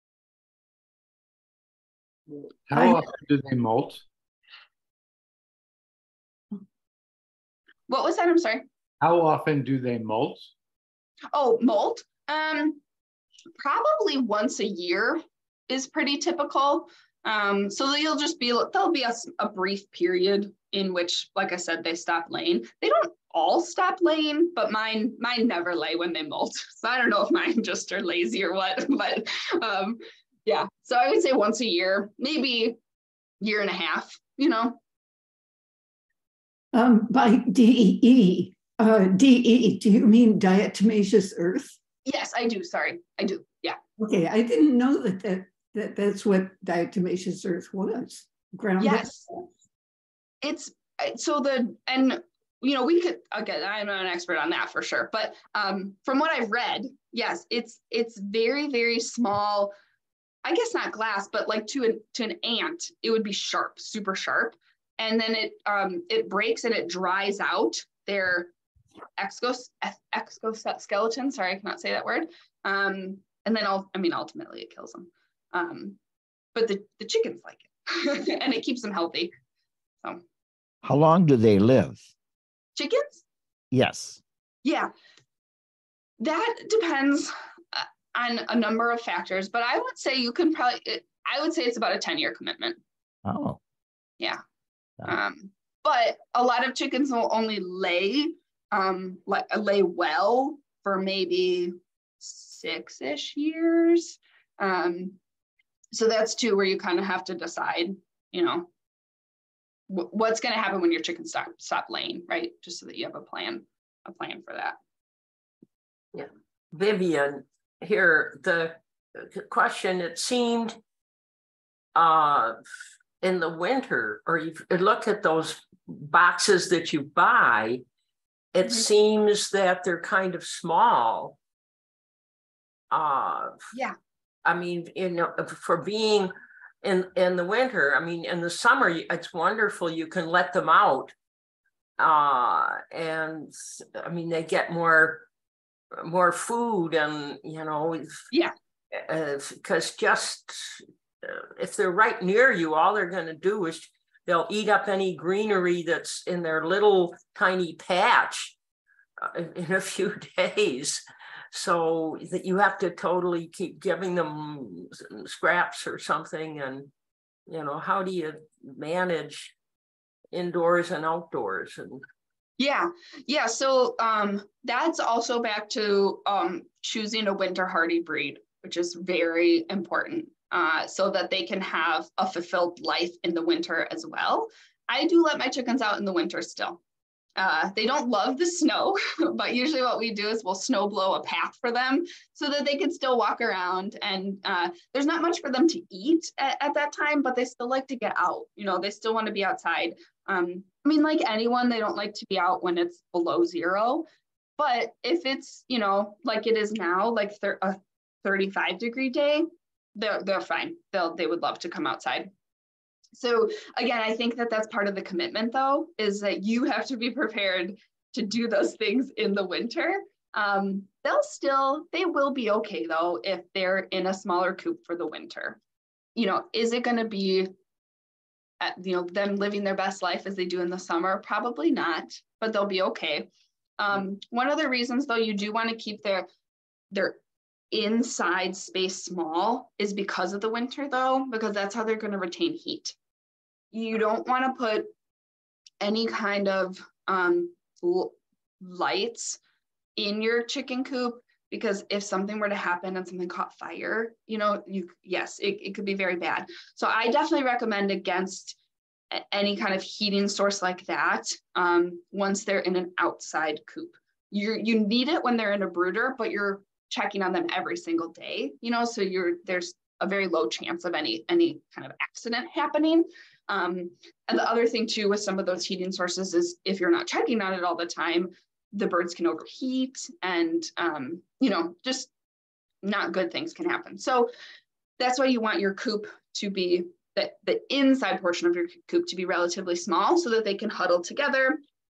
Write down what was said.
How often do they molt? What was that? I'm sorry. How often do they molt? Oh, molt. Um, probably once a year is pretty typical. Um, so you'll just be there'll be a, a brief period in which, like I said, they stop laying. They don't all stop laying, but mine mine never lay when they molt. So I don't know if mine just are lazy or what, but um, yeah. So I would say once a year, maybe year and a half. You know. Um, by DEE, uh, DE, do you mean diatomaceous earth? Yes, I do. Sorry, I do. Yeah. Okay, I didn't know that that, that that's what diatomaceous earth was. Ground. Yes. Earth it's so the and you know we could again i'm not an expert on that for sure but um, from what i've read yes it's it's very very small i guess not glass but like to an to an ant it would be sharp super sharp and then it um it breaks and it dries out their exos exoskeleton sorry i cannot say that word um and then i mean ultimately it kills them um but the the chickens like it and it keeps them healthy so how long do they live? Chickens? Yes. Yeah. That depends uh, on a number of factors, but I would say you can probably, I would say it's about a 10 year commitment. Oh. Yeah. Um, but a lot of chickens will only lay, um, like lay well for maybe six ish years. Um, so that's two where you kind of have to decide, you know, what's going to happen when your chickens stop stop laying, right? Just so that you have a plan, a plan for that. Yeah, Vivian, here the question. It seemed, uh, in the winter, or you look at those boxes that you buy, it mm-hmm. seems that they're kind of small. Uh, yeah. I mean, you know, for being in in the winter. I mean, in the summer, it's wonderful. You can let them out, uh, and I mean, they get more more food, and you know, yeah, because uh, just if they're right near you, all they're going to do is they'll eat up any greenery that's in their little tiny patch uh, in a few days. So that you have to totally keep giving them scraps or something and you know how do you manage indoors and outdoors and yeah yeah so um that's also back to um choosing a winter hardy breed which is very important uh, so that they can have a fulfilled life in the winter as well. I do let my chickens out in the winter still. Uh, they don't love the snow, but usually what we do is we'll snow blow a path for them so that they can still walk around. And uh, there's not much for them to eat at, at, that time, but they still like to get out. You know, they still want to be outside. Um, I mean, like anyone, they don't like to be out when it's below zero. But if it's, you know, like it is now, like thir- a 35 degree day, they're, they're fine. They'll, they would love to come outside. So again, I think that that's part of the commitment though, is that you have to be prepared to do those things in the winter. Um, they'll still, they will be okay though, if they're in a smaller coop for the winter. You know, is it gonna be, at, you know, them living their best life as they do in the summer? Probably not, but they'll be okay. Um, one of the reasons though, you do wanna keep their, their inside space small is because of the winter though, because that's how they're gonna retain heat you don't want to put any kind of um, lights in your chicken coop because if something were to happen and something caught fire, you know, you yes, it, it could be very bad. So I definitely recommend against any kind of heating source like that um, once they're in an outside coop. You you need it when they're in a brooder, but you're checking on them every single day, you know, so you're there's a very low chance of any any kind of accident happening. Um, and the other thing too with some of those heating sources is if you're not checking on it all the time, the birds can overheat and, um, you know, just not good things can happen. So that's why you want your coop to be the, the inside portion of your coop to be relatively small so that they can huddle together